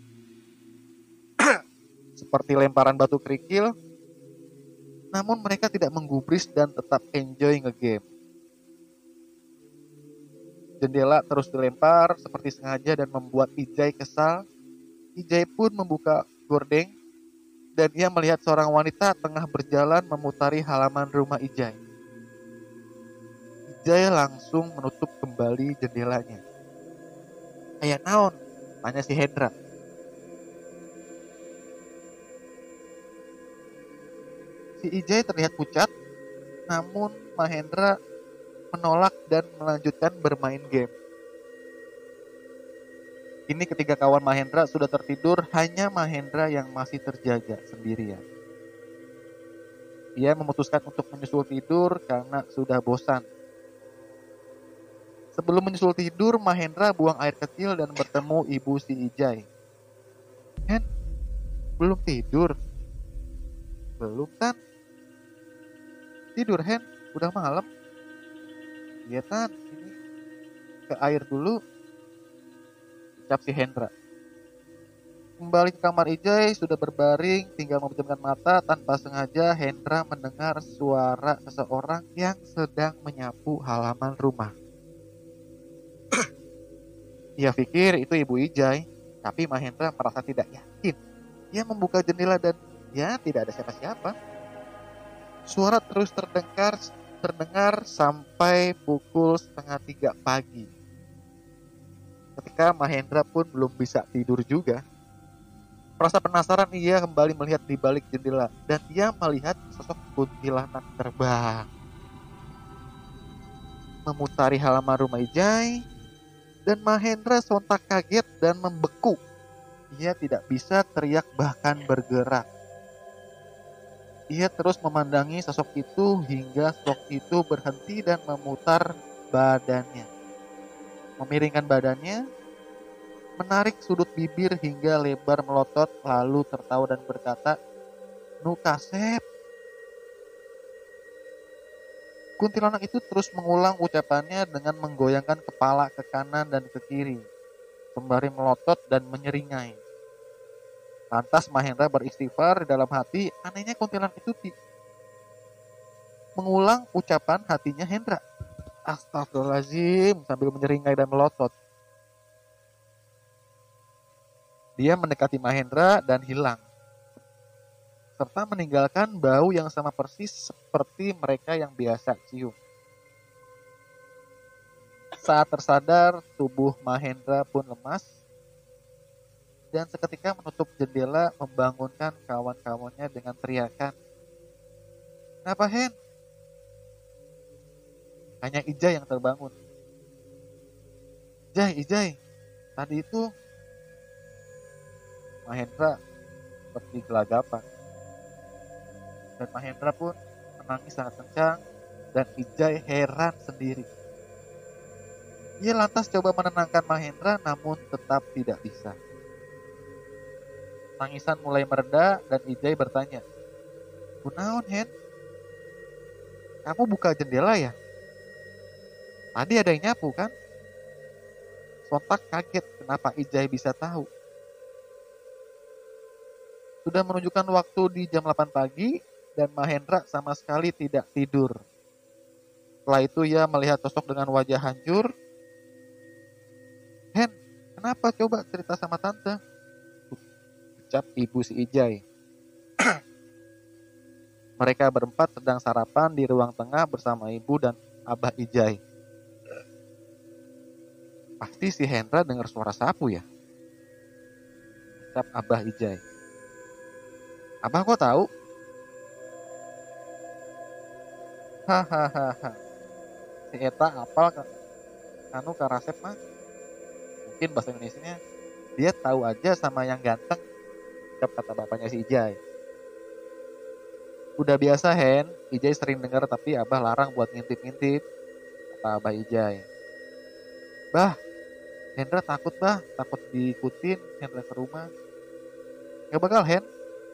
Seperti lemparan batu kerikil, namun mereka tidak menggubris dan tetap enjoy ngegame. Jendela terus dilempar seperti sengaja dan membuat Ijai kesal. Ijai pun membuka gordeng dan ia melihat seorang wanita tengah berjalan memutari halaman rumah Ijai. Ijai langsung menutup kembali jendelanya. Ayah naon? Tanya si Hendra. Si Ijai terlihat pucat, namun Mahendra menolak dan melanjutkan bermain game. Ini ketiga kawan Mahendra sudah tertidur, hanya Mahendra yang masih terjaga sendirian. Ia memutuskan untuk menyusul tidur karena sudah bosan. Sebelum menyusul tidur, Mahendra buang air kecil dan bertemu ibu si Ijai. Hen, belum tidur? Belum kan? Tidur Hen, udah malam. Iya Tan, ini ke air dulu. Ucap si Hendra. Kembali ke kamar Ijai, sudah berbaring, tinggal memejamkan mata tanpa sengaja Hendra mendengar suara seseorang yang sedang menyapu halaman rumah. Ia pikir itu ibu Ijai, tapi Mahendra merasa tidak yakin. Ia membuka jendela dan ya tidak ada siapa-siapa. Suara terus terdengar terdengar sampai pukul setengah tiga pagi. Ketika Mahendra pun belum bisa tidur juga. Merasa penasaran ia kembali melihat di balik jendela dan ia melihat sosok kuntilanak terbang. Memutari halaman rumah Ijai dan Mahendra sontak kaget dan membeku. Ia tidak bisa teriak bahkan bergerak. Ia terus memandangi sosok itu hingga sosok itu berhenti dan memutar badannya. Memiringkan badannya, menarik sudut bibir hingga lebar melotot lalu tertawa dan berkata, Nu kasep. Kuntilanak itu terus mengulang ucapannya dengan menggoyangkan kepala ke kanan dan ke kiri, sembari melotot dan menyeringai. Lantas Mahendra beristighfar dalam hati, anehnya kuntilanak itu mengulang ucapan hatinya Hendra. Astagfirullahaladzim sambil menyeringai dan melotot. Dia mendekati Mahendra dan hilang. Serta meninggalkan bau yang sama persis seperti mereka yang biasa cium. Saat tersadar, tubuh Mahendra pun lemas dan seketika menutup jendela membangunkan kawan-kawannya dengan teriakan. Kenapa Hen? Hanya Ijai yang terbangun. Ijai, Ijai, tadi itu Mahendra seperti gelagapan. Dan Mahendra pun menangis sangat kencang dan Ijai heran sendiri. Ia lantas coba menenangkan Mahendra namun tetap tidak bisa. Tangisan mulai mereda dan Ijai bertanya, Kunaon Hen? Kamu buka jendela ya? Tadi ada yang nyapu kan? Sontak kaget kenapa Ijai bisa tahu. Sudah menunjukkan waktu di jam 8 pagi dan Mahendra sama sekali tidak tidur. Setelah itu ia melihat sosok dengan wajah hancur. Hen, kenapa coba cerita sama tante? Ucap ibu si Ijai. Mereka berempat sedang sarapan di ruang tengah bersama ibu dan abah Ijai. Pasti si Hendra dengar suara sapu ya. Ucap abah Ijai. Abah kok tahu? Hahaha. Si Eta apal ka, anu karasep mah. Mungkin bahasa Indonesia dia tahu aja sama yang ganteng. Kata bapaknya si Ijai. Udah biasa Hen, Ijai sering dengar tapi Abah larang buat ngintip-ngintip. Kata Abah Ijai. Bah, Hendra takut bah, takut diikutin Hendra ke rumah. Gak bakal Hen,